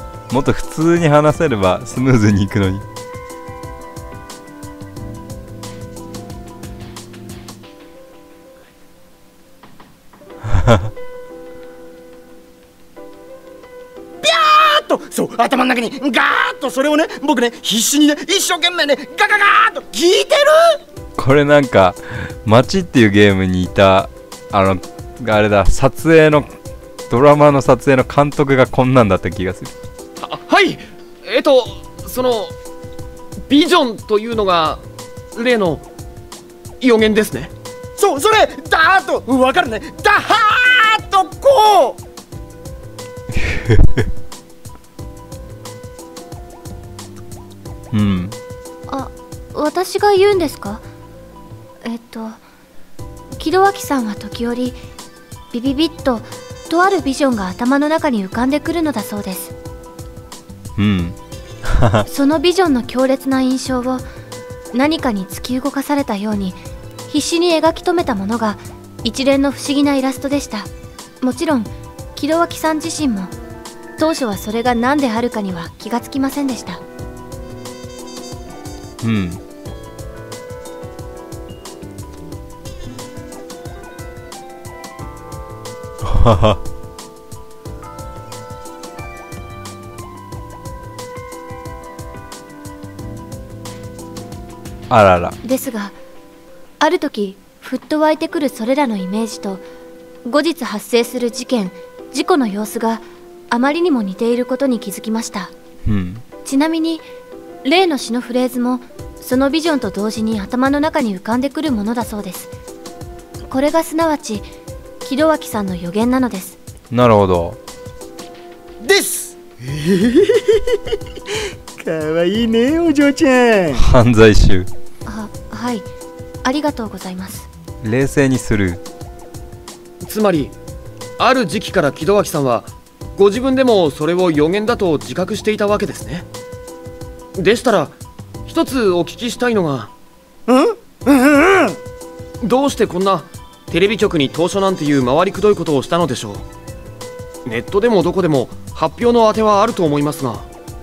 もっと普通に話せればスムーズにいくのに。そう頭の中にガーッとそれをね僕ね必死にね一生懸命ねガガガーッと聞いてる。これなんか「街」っていうゲームにいたあのあれだ撮影のドラマの撮影の監督がこんなんだった気がする。あはい。えっ、とそのビジョンというのが例の予言ですね。そうそれダーッとうんわかるね。ダハーッとこう。うん。あ私が言うんですか？えっと木戸脇さんは時折ビビビッととあるビジョンが頭の中に浮かんでくるのだそうです。うん。そのビジョンの強烈な印象を何かに突き動かされたように必死に描き留めたものが一連の不思議なイラストでした。もちろん木戸脇さん自身も当初はそれが何であるかには気がつきませんでした。うんは はあらら。ですがある時ふっと湧いてくるそれらのイメージと後日発生する事件事故の様子があまりにも似ていることに気づきました。うん。ちなみに例の詩のフレーズもそのビジョンと同時に頭の中に浮かんでくるものだそうです。これがすなわち木戸脇さんの予言なのです。なるほど。です。かわいいねお嬢ちゃん。犯罪集。あはい。ありがとうございます。冷静にする。つまりある時期から木戸脇さんはご自分でもそれを予言だと自覚していたわけですね。でしたら一つお聞きしたいのがうん？うん？うん？どうしてこんなテレビ局に投書なんていう回りくどいことをしたのでしょう。ネットでもどこでも発表の当てはあると思いますが。